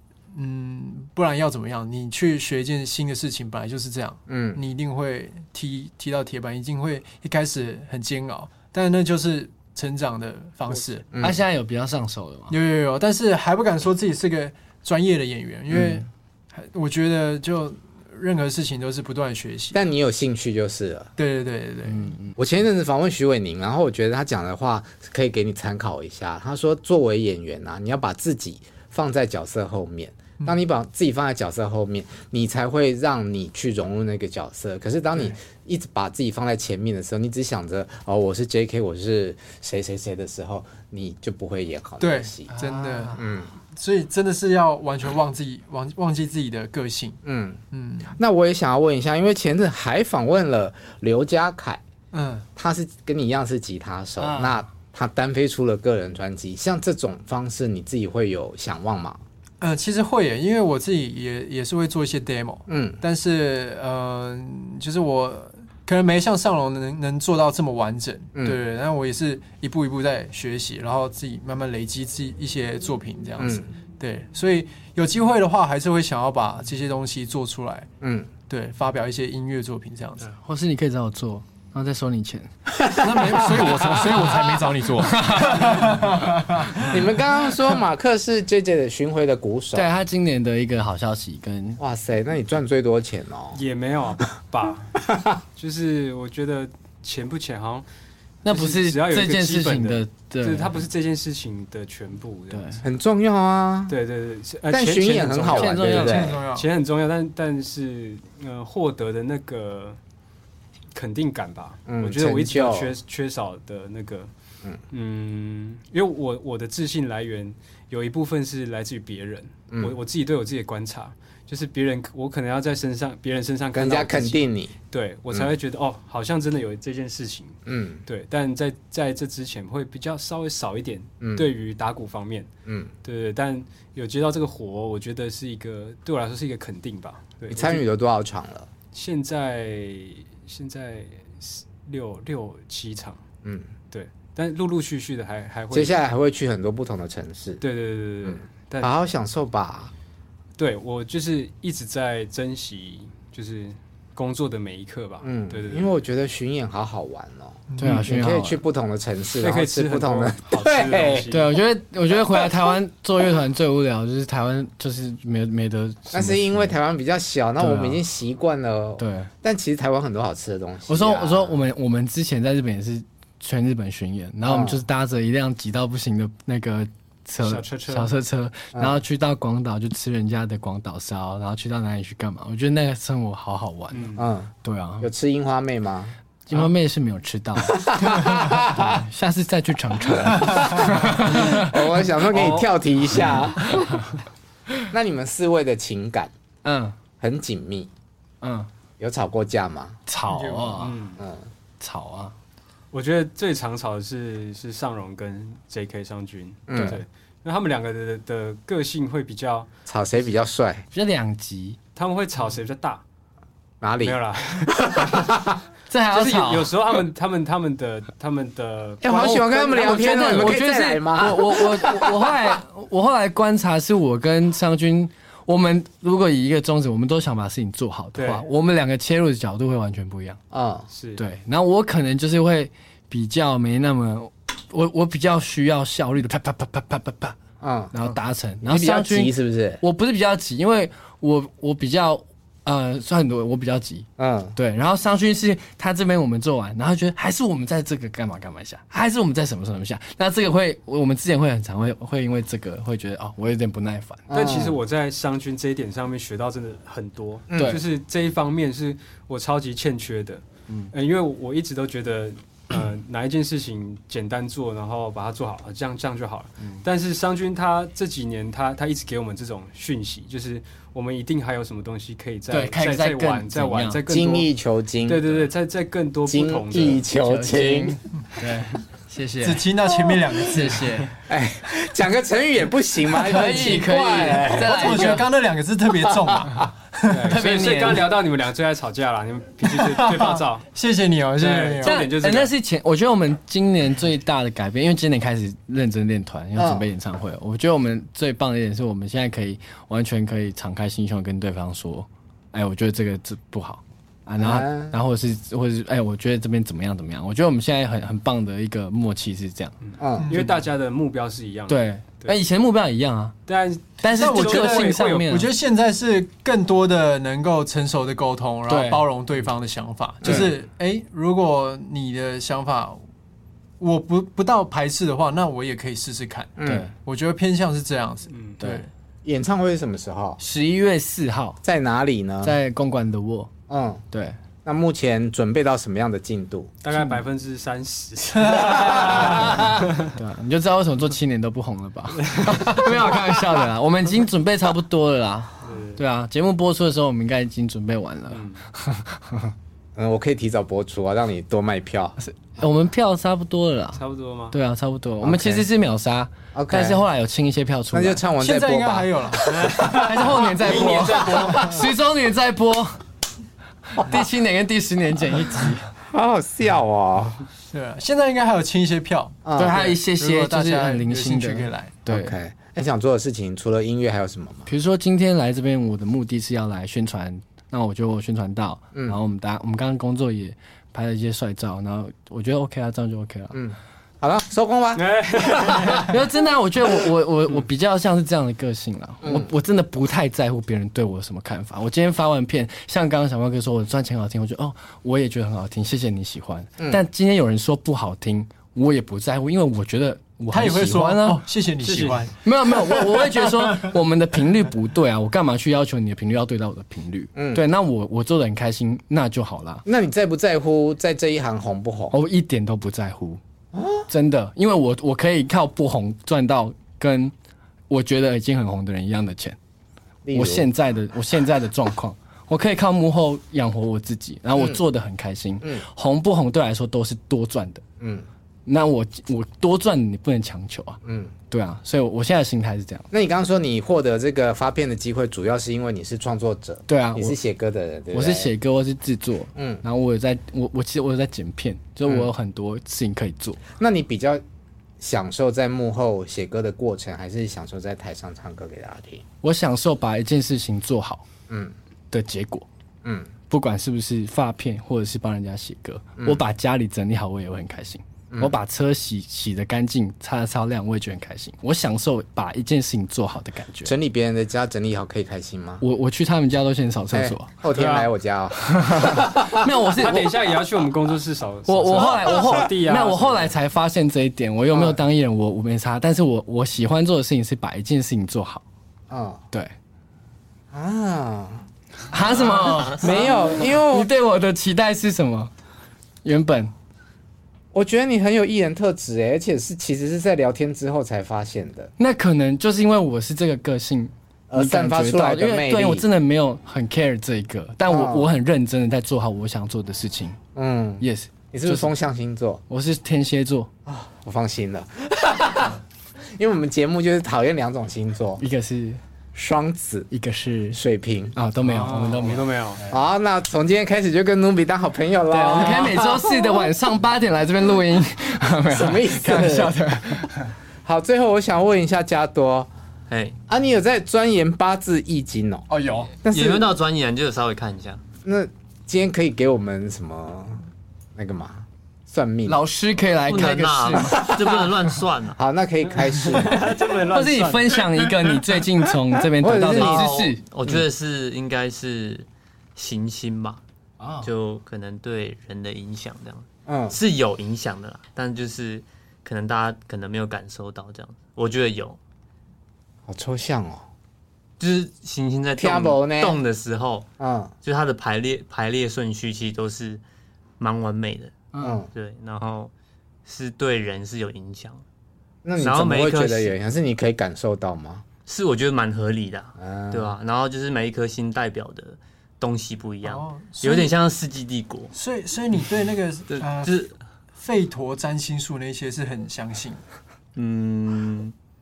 嗯，不然要怎么样？你去学一件新的事情，本来就是这样，嗯你一定会踢踢到铁板，一定会一开始很煎熬，但那就是成长的方式。他、嗯现在有比较上手了吗？有有有，但是还不敢说自己是个专业的演员，因为还我觉得就任何事情都是不断学习。但你有兴趣就是了。对对对对对，嗯嗯，我前一阵子访问徐伟宁，然后我觉得他讲的话可以给你参考一下。他说，作为演员啊，你要把自己放在角色后面。当你把自己放在角色后面，你才会让你去融入那个角色。可是当你一直把自己放在前面的时候，你只想着哦，我是 J.K.，我是谁谁谁的时候，你就不会演好那对个戏。，真的，嗯所以真的是要完全忘记忘忘记自己的个性，嗯，嗯那我也想要问一下，因为前阵还访问了刘家凯，嗯，他是跟你一样是吉他手，啊那他单飞出了个人专辑，像这种方式，你自己会有想望吗？呃，其实会耶，因为我自己也也是会做一些 demo，嗯但是呃，就是我可能没像上龙能能做到这么完整，嗯对，但我也是一步一步在学习，然后自己慢慢累积自己一些作品这样子，嗯对，所以有机会的话，还是会想要把这些东西做出来，嗯，对，发表一些音乐作品这样子。或是你可以找我做，然后再收你钱。那没，所以我才所以我才没找你做。嗯你们刚刚说马克是 J J 的巡回的鼓手对，他今年的一个好消息跟哇塞，那你赚最多钱哦。也没有吧？就是我觉得钱不钱好像那不是只要有一这个件事基本情的的，就是对，它不是这件事情的全部这对样子。很重要啊，对对对是，呃但钱巡演钱很重好要玩，对不钱很对？重要，钱很重要，但但是呃，获得的那个肯定感吧，嗯我觉得我一直成有就缺缺少的那个，嗯嗯因为我我的自信来源有一部分是来自于别人，嗯我我自己对我自己的观察，就是别人我可能要在身上别人身上看跟人到家我自肯己，定嗯你，对我才会觉得、哦，好像真的有这件事情，嗯对，但在在这之前会比较稍微少一点，嗯，对于打鼓方面，嗯，对对，但有接到这个活，我觉得是一个对我来说是一个肯定吧，对，你参与了多少场了？现在现在是六六七场，嗯，对，但陆陆续续的还还会，接下来还会去很多不同的城市，对对对对对，但好好享受吧。对我就是一直在珍惜，就是工作的每一刻吧，嗯，对对因为对，我觉得巡演好好玩哦，对啊，你巡可以演去不同的城市，那然可后以吃吃不很多同的，好吃的东西，对，我觉得我觉得回来台 湾做乐团最无聊，就是台湾就是没没得什么事。那是因为啊台湾比较小，那对啊我们已经习惯了。对，但其实台湾很多好吃的东西啊。我说我说我们我们之前在日本也是全日本巡演，然后我们嗯就是搭着一辆挤到不行的那个车小车车小车车，嗯然后去到广岛就吃人家的广岛烧，然后去到哪里去干嘛？我觉得那个生活好好玩。嗯，嗯，对啊有，吃樱花妹吗？ 金毛妹是没有吃到， 对下次再去尝尝。哦我想说给你跳题一下。哦 那你们四位的情感嗯很紧密，嗯，有吵过架吗？吵啊嗯，吵啊，我觉得最常吵的是是尚荣跟 J.K. 尚君，嗯对，那他们两个的的个性会比较，吵谁比较帅？比较两极。他们会吵谁比较大，哪里没？有啦，这还要就是吵啊有有？时候他们他们他们的他们的哎，我好喜欢跟他们聊天哦，你们我可以觉得再来是，吗？我我我我我后来我后来观察，是我跟商君，我们如果以一个宗旨，我们都想把事情做好的话，对我们两个切入的角度会完全不一样。嗯，是对，然后我可能就是会比较没那么，我我比较需要效率的啪啪啪啪啪啪啪，嗯，然后达成。然你后比较商急君，是不是？我不是比较急，因为我我比较呃算很多，我比较急。嗯，对，然后商君是他这边我们做完，然后觉得还是我们在这个干嘛干嘛一下，还是我们在什么什么一下，那这个会我们之前会很常会会因为这个会觉得哦，我有点不耐烦。但其实我在商君这一点上面学到真的很多，对就是这一方面是我超级欠缺的，嗯、因为我一直都觉得，呃，哪一件事情简单做，然后把它做好，啊这样这样就好了。但是商君他这几年他他一直给我们这种讯息，就是我们一定还有什么东西可以再对可以再再再更玩再怎玩样再更精多，益求精，对对对，再再更多不精同益的。求精。 对，谢谢只听到前面两个 字。谢谢，哎，讲个成语也不行吗？可很以奇可以，怪。欸再来我一觉得个。刚那两个字特别重啊！对特别所以所以黏刚刚聊到你们俩最爱吵架了，你们脾气最 最暴躁。谢谢你哦，谢谢对你哦这。样重点就是这哎个那是前，我觉得我们今年最大的改变，因为今年开始认真练团，要准备演唱会了。我觉得我们最棒的一点是我们现在可以完全可以敞开心胸地跟对方说，哎，我觉得这个这不好啊，然后啊然后或者是或者是哎，我觉得这边怎么样怎么样。我觉得我们现在很很棒的一个默契是这样，嗯，因为大家的目标是一样的，对，对哎，以前目标也一样啊，但但是但我就觉得个性上面啊，我觉得现在是更多的能够成熟的沟通，然对后包容对方的想法。对就是，诶，如果你的想法我不不到排斥的话，那我也可以试试看。对我觉得偏向是这样子。嗯，对对，嗯演唱会是什么时候？十一月四号在哪里呢？在公馆的沃，嗯，对，那目前准备到什么样的进度？大概百分之三十。 对啊，你就知道为什么做七年都不红了吧？ 没有开玩笑的啦，我们已经准备差不多了啦。 对啊，节目播出的时候，我们应该已经准备完了。嗯，我可以提早播出啊，让你多卖票。哎我们票差不多了啦。差不多吗？对啊，差不多。我们其实是秒杀 OK 但是后来有清一些票出那来，就唱完再现在播应该吧还。有了。还是后年再播，再 播，十周年再播， 第七年跟第十年剪一集，好好笑哦。嗯对啊，现在应该还有清一些票，嗯对，还有一些啊如些果大就是家很零有星兴趣可以的。来。对 OK，那想做的事情除了音乐还有什么吗？比如说今天来这边，我的目的是要来宣传，那我就宣传到，嗯然后我们大家我们刚刚工作也拍了一些帅照，然后我觉得 OK 啊，这样就 OK 了。嗯好了，收工吧。因为真的啊、我觉得我我嗯我我比较像是这样的个性啦，我我真的不太在乎别人对我有什么看法。我今天发完片，像刚刚小猫哥说我的专辑很好听，我觉得哦，我也觉得很好听，谢谢你喜欢。嗯但今天有人说不好听，我也不在乎，因为我觉得我他很也会喜说欢啊。哦，谢谢你喜欢。没有没有，我我会觉得说我们的频率不对啊，我干嘛去要求你的频率要对到我的频率？嗯，对，那我我做的很开心，那就好啦。那你在不在乎在这一行红不红？我一点都不在乎，真的，因为我我可以靠不红赚到跟我觉得已经很红的人一样的钱。例如我现在的我现在的状 况，我可以靠幕后养活我自己，然后我嗯做的很开心。红不红对我来说都是多赚的。嗯嗯，那我我多赚你不能强求啊。嗯嗯，对啊，所以我我现在的心态是这样。那你刚刚说你获得这个发片的机会，主要是因为你是创作者，对啊你我是写歌的人，对不我对是写歌，我是制作，嗯嗯，然后我有在，我我其实我有在剪片，就是我有很多事情可以做。那你比较享受在幕后写歌的过程，还是享受在台上唱歌给大家听？我享受把一件事情做好，嗯嗯，的结果，嗯嗯，不管是不是发片或者是帮人家写歌，我把家里整理好，我也会很开心。我把车洗洗的干净，擦的超亮，我也觉得很开心。我享受把一件事情做好的感觉。整理别人的家，整理好可以开心吗？哎我我去他们家都先扫厕所，后天对啊来我家哦。没有，我是他等一我下也要去我们工作室扫。我我后来我后扫地啊，没有我后来才发现这一点。我有没有当艺人，我我没差。但是我我喜欢做的事情是把一件事情做好。嗯对，啊，喊什么？哦没有，因为你我对我的期待是什么？原本我觉得你很有艺人特质哎，而且是其实是在聊天之后才发现的。那可能就是因为我是这个个性而你感觉散发出来的到因为魅力对我真的没有很 care 这一个，但我、哦我很认真的在做好我想做的事情。嗯， Yes，你是不是风象星座？我是天蝎座， 我放心了，因为我们节目就是讨厌两种星座，一个是双子、一个是水瓶。啊都没哦有，我们都我没们有都。没有。好，那从今天开始就跟努比当好朋友对，我们可了。以每周四的晚上八点来这边录音。没有 什么意思开玩笑 的。好，最后我想问一下加多，哎，啊，你有在钻研八字易经哦？哦，有，但也没有是到专业，你就稍微看一下。那今天可以给我们什么那个嘛算命？老师可以来不开能个啊视，，这不能乱算啊。好，那可以开始。或是你分享一个你最近从这边得到的知啊识。哦我觉得是应该是行星吧，啊就可能对人的影响这样，嗯，是有影响的啦，但就是可能大家可能没有感受到这样，我觉得有，好抽象哦。就是行星在听不动呢动的时候，嗯就是它的排列排列顺序其实都是蛮完美的，嗯，对，然后是对人是有影响，嗯那你然后怎么每一会觉颗得星有影响？是你可以感受到吗？是我觉得蛮合理的啊、嗯，对吧、然后就是每一颗星代表的东西不一样，哦所以有点像世纪帝国，所以所以你对那个对，呃就是费陀占星术那些是很相信嗯，